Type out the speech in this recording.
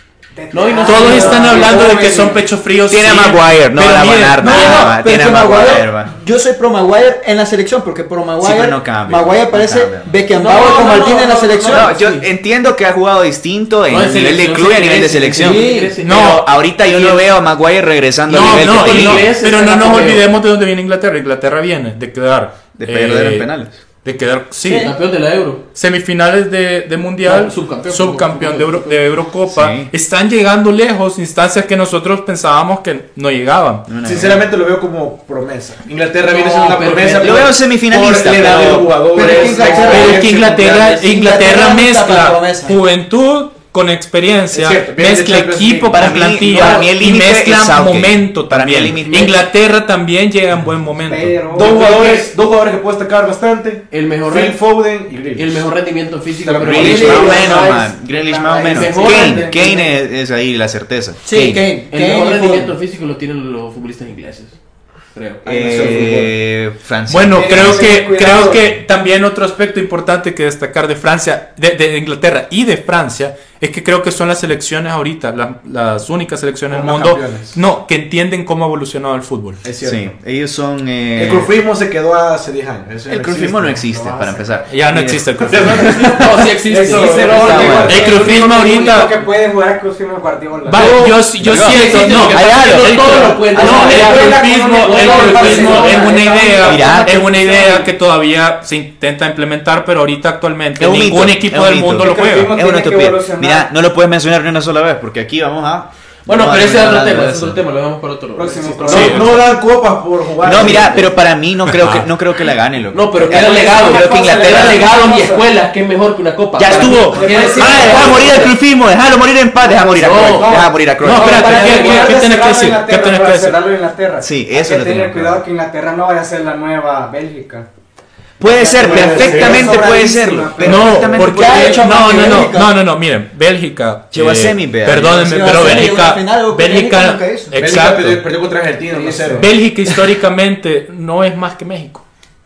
de- No, y no- Todos Ah, están no, hablando de que jóvenes. son pecho fríos. Tiene sí, a Maguire, no pero la van a miren, ganar, No, no, no, va, no, tiene pero es que a Maguire, Maguire- va. yo soy pro Maguire en la selección porque pro Maguire, pero no cambia, Maguire no parece cambia. Beckenbauer No, no, como no, Martínez en la no, selección. No, yo Sí. entiendo que ha jugado distinto en No, en nivel de selección club y a se nivel de crece, selección. sí, crece. No, Pero- Ahorita yo y no el- veo a Maguire regresando al No, nivel no, que y no, tenía. ingleses pero no están nos como- olvidemos de dónde viene Inglaterra. Inglaterra viene de quedar. eh, De perder en penales. De quedar, sí, Sí, campeón de la Euro. semifinales de, de mundial, No, subcampeón. subcampeón de, Euro- de Eurocopa. Sí. Están llegando lejos, instancias que nosotros pensábamos que no llegaban. Sinceramente lo veo como promesa. Inglaterra viene No, siendo una pero promesa. yo por- veo semifinalista, Por la edad de pero- los jugadores. pero es que la Inglaterra- Pero es que experiencia Inglaterra, mundial. Inglaterra Inglaterra no está para mezcla promesa. juventud con experiencia, Es cierto, viene de mezcla Champions equipo League. para Para mí- plantilla para mí el y límite es mezcla Southgate. momento Para mí el también. límite- Inglaterra también llega en buen momento. Pero- Dos jugadores, dos jugadores que puedo destacar bastante. El mejor, Phil ren- Foden y Grealish. el mejor rendimiento físico. Pero Grealish Grealish más o es- menos, es- man. Grealish más o menos. es- Kane, es- Kane es, es ahí la certeza. Eh, Sí, Kane, El Kane mejor y rendimiento Foden. físico lo tienen los futbolistas ingleses. Creo. Eh, Francia. Bueno, Tiene creo que tener que, creo cuidado. que también otro aspecto importante que destacar de Francia, de, de Inglaterra y de Francia, es que creo que son las selecciones ahorita, la- las únicas selecciones del Como mundo, campeones. no, que entienden cómo ha evolucionado el fútbol. Es cierto. sí, ellos son. eh, El crufismo se quedó hace 10 años. Eso el crufismo no existe, para empezar. Ya no Eh, existe el crufismo. No, sí existe. Eso, Sí, ese pero- es está único- bueno. El crufismo único ahorita- que puede jugar crufismo Guardiola. Vale, yo, yo No, siento, existe, no, porque hay está algo, haciendo hay todo algo. lo puede. No, No, el la golpismo, economía- el la golpismo economía- es una idea, Mira, es una idea que todavía se intenta implementar, pero ahorita actualmente Es un ningún mito, equipo es un del mito. mundo lo Yo creo que juega. hemos- Es una Tiene que estupidez. evolucionar. Mira, no lo puedes mencionar ni una sola vez, porque aquí vamos a. Bueno, vamos a pero ese es otro terminar tema. hablando Ese es otro de eso. tema. Lo dejamos para otro. Próximo Sí. No, programa. no dan copas por jugar. No, mira, pero para mí no creo que, no creo que la gane, loco. No, pero Ya queda no- legado. Creo que Inglaterra Queda legado Vamos y a- escuelas. Qué mejor que una copa. Ya Para mí, estuvo. porque- Ay, Ah, deja morir el crufismo, déjalo morir en paz, deja morir a No, Cruyff, no. deja morir a Cruyff. No, espérate, Para ¿qué- terminar qué- qué de tenés que cerrarlo decir? ¿Qué Inglaterra, tenés para que decir? cerrarlo Inglaterra. Sí, Hay eso que lo tenía tener que cuidado hablar. que Inglaterra no vaya a ser la nueva Bélgica. Puede ser, Puede ser, perfectamente puede serlo. sobradísima, pero- No, perfectamente porque puede ser. hecho no, más no, que no, Bélgica. no, no, no, miren, Bélgica Llegó a eh, semi, vea. Perdónenme, Llegó a pero semi, llegó a Bélgica, la final, algo que Bélgica Bélgica, nunca hizo. Bélgica exacto. perdió, perdió contra Argentina, no sé. Bélgica históricamente no es más que México.